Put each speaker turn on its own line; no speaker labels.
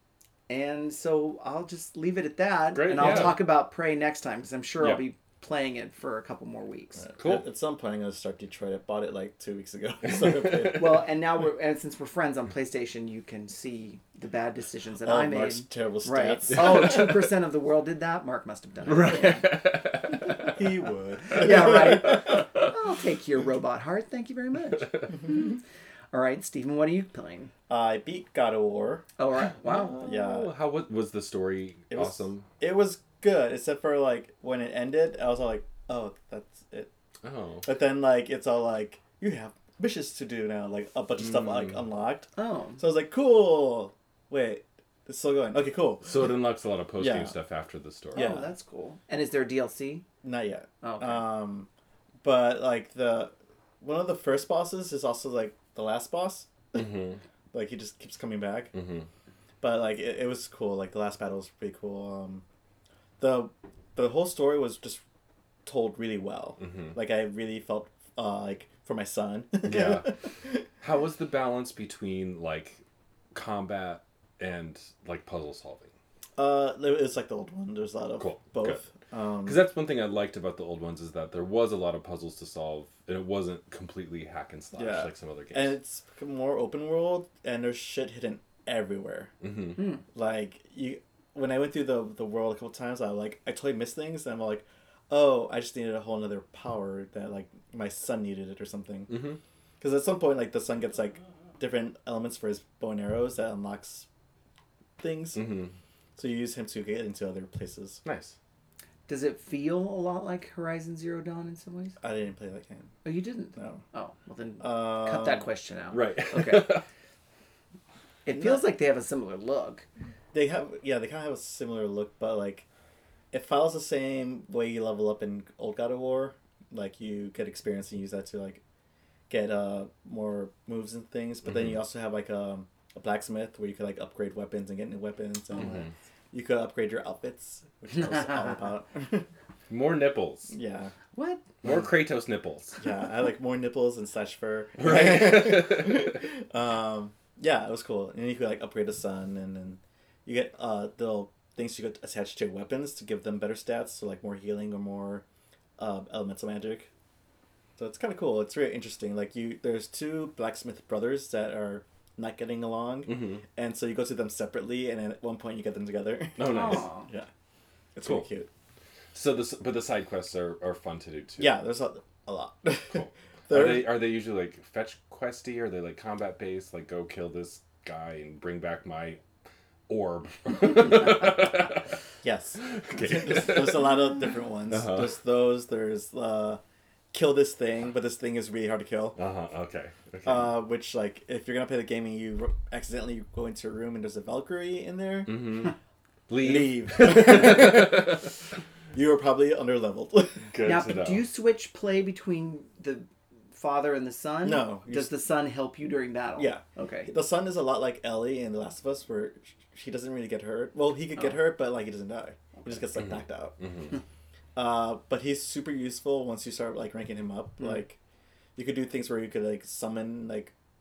and so i'll just leave it at that
Great,
and i'll
yeah.
talk about prey next time because i'm sure
Yeah.
i'll be playing it for a couple more weeks
Cool.
At, at some point, I'm gonna start Detroit. I bought it like two weeks ago. So I'm gonna play it.
Well, and now we're and since we're friends on PlayStation, you can see the bad decisions that
All
I
of
made.
Oh, Mark's terrible
right.
stats.
Oh, 2% of the world did that. Mark must have done it.
he would.
Yeah, right. I'll take your robot heart. Thank you very much. All right, Stephen, what are you playing?
I beat God of War.
All right. Wow.
Oh,
Yeah,
how was, was the story?
It was-
awesome.
it was good except for like when it ended. I was all like, oh, that's it.
Oh.
But then like it's all like you have missions to do now, like a bunch of stuff like unlocked.
Oh.
So I was like, cool. Wait, it's still going. Okay, cool.
So it unlocks a lot of post game
Yeah.
stuff after the story.
Yeah.
Oh, that's cool. And is there DLC?
Not yet.
Oh, okay.
Um, but like the one of the first bosses is also like the last boss.
Mm-hmm.
like he just keeps coming back.
Mhm.
But like it, it was cool. Like the last battle was pretty cool. Um, the the whole story was just told really well.
Mm-hmm.
Like I really felt uh, like for my son.
Yeah. How was the balance between like combat and like puzzle solving?
uh, it was like the old one. There's a lot of
Cool.
both. Um,
Because that's one thing I liked about the old ones is that there was a lot of puzzles to solve, and it wasn't completely hack and slash
Yeah.
like some other games.
and it's more open world, and there's shit hidden everywhere.
Mhm.
Like you, when I went through the the world a couple times, I like I totally missed things, and I'm like, oh, I just needed a whole another power that like my son needed it or something. Because
Mhm.
at some point, like the son gets like different elements for his bow and arrows that unlocks things.
Mhm.
So you use him to get into other places.
Nice.
Does it feel a lot like Horizon Zero Dawn in some ways?
I didn't play that game.
Oh, you didn't.
No.
Oh, well then,
Um,
cut that question out.
Right.
Okay. It feels like they have a similar look.
They have yeah, they kind of have a similar look, but like it follows the same way you level up in old God of War. Like you get experience and use that to like get uh more moves and things. But then you also have like um a blacksmith where you can like upgrade weapons and get new weapons and like, you could upgrade your outfits, which is all about.
More nipples.
yeah,
What?
Mm.
More Kratos nipples.
yeah. I like more nipples and slash fur.
Right.
um, yeah, it was cool. And you could like upgrade the sun, and then you get uh the little things you could attach to your weapons to give them better stats, so like more healing or more um, elemental magic. So it's kind of cool. It's really interesting. Like you, there's two blacksmith brothers that are not getting along,
Mm-hmm.
and so you go to them separately, and at one point you get them together.
oh, nice.
Aw.
yeah, it's
Cool.
really cute.
So the s- but the side quests are, are fun to do too.
Yeah, there's a, a lot. Cool.
Are they are they usually like fetch questy? Are they like combat based? Like go kill this guy and bring back my orb. Uh-huh,
Yes.
Okay. Uh-huh.
there's, there's a lot of different ones. There's those. There's uh, kill this thing, but this thing is really hard to kill.
Uh-huh. Okay. Okay.
Uh, which like if you're gonna play the game and you r- accidentally go into a room and there's a Valkyrie in there,
Mm-hmm. Leave.
leave. you are probably underleveled.
Good
now,
to know.
do you switch play between the father and the son?
No, you
Does
s-
the son help you during battle?
yeah.
Okay.
The son is a lot like Ellie in The Last of Us, where sh- she doesn't really get hurt. Well, he
Oh.
could get hurt, but like he doesn't die. He just gets
Mm-hmm.
like knocked out. Uh, but he's super useful once you start like ranking him
Mm-hmm.
up. Like, you could do things where you could like summon like